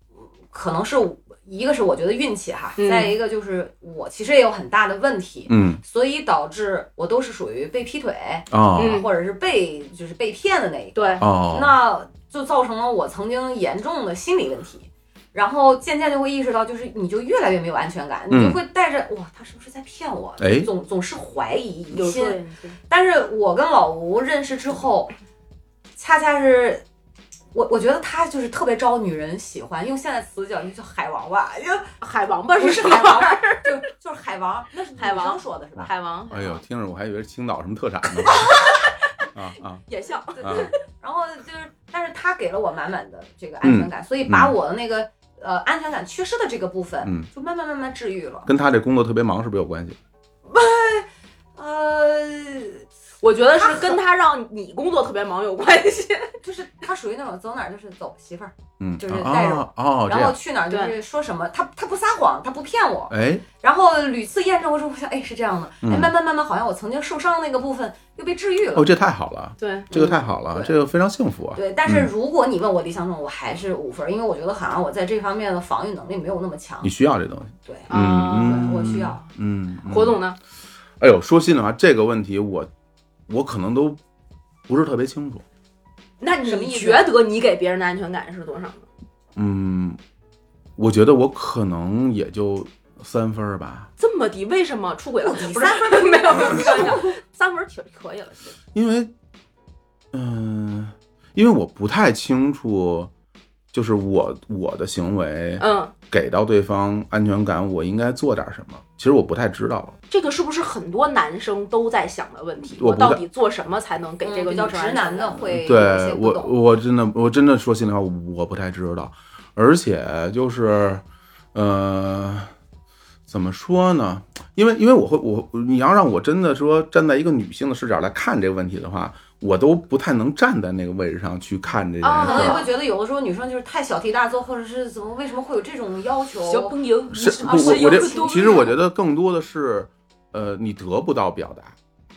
可能是我一个是我觉得运气哈，嗯再一个就是我其实也有很大的问题，嗯所以导致我都是属于被劈腿，哦或者是被就是被骗的那一个。对，哦，嗯那就造成了我曾经严重的心理问题。然后渐渐就会意识到，就是你就越来越没有安全感，嗯你就会带着哇，他是不是在骗我？哎总总是怀疑疑有时候心。但是我跟老吴认识之后，恰恰是我我觉得他就是特别招女人喜欢，用现在词讲就叫海王吧，因为海王吧不是是 海王，就就是海王， 那是海王女生说的是吧？海 王哎呦，听着我还以为是青岛什么特产 呢。啊啊也像对啊！然后就是，但是他给了我满满的这个嗯安全感，所以把我的那个呃安全感缺失的这个部分，嗯就慢慢慢慢治愈了。跟他这工作特别忙是不是有关系？呃， 我觉得是跟他让你工作特别忙有关系。就是他属于那种走哪儿就是走媳妇儿，嗯，就是带着啊哦，这然后样，去哪儿就是说什么，他他不撒谎，他不骗我。哎，然后屡次验证过之后，我想，哎，是这样的，哎，嗯慢慢慢慢，好像我曾经受伤的那个部分又被治愈了。哦，这太好了，对，这个太好了，嗯对这个非常幸福啊。对，但是嗯如果你问我理想中，我还是五分儿，因为我觉得好像我在这方面的防御能力没有那么强你。需要这东西。对，啊嗯，对我需要。嗯，嗯火。总呢？哎呦，说心里话，这个问题我我可能都不是特别清楚。那什么你意思觉得你给别人的安全感是多少呢？嗯，我觉得我可能也就三分儿吧，这么低，为什么出轨了？你不是三分没有 没有开玩笑，三分儿挺可以了。其实因为，嗯、因为我不太清楚，就是我我的行为嗯，给到对方安全感，我应该做点什么。其实我不太知道，这个是不是很多男生都在想的问题？我我不太到底做什么才能给这个嗯比女较生直安全男的感？会有一对些不我懂。我真的我真的说心里话，我不太知道。而且就是，呃，怎么说呢？因为因为我会我你要让我真的说站在一个女性的视角来看这个问题的话，我都不太能站在那个位置上去看这件事啊，可能也儿。嗯会觉得有的时候女生就是太小题大做，或者是怎么为什么会有这种要求？小朋友，你是是不我是我这有多其实我觉得更多的是，呃，你得不到表达，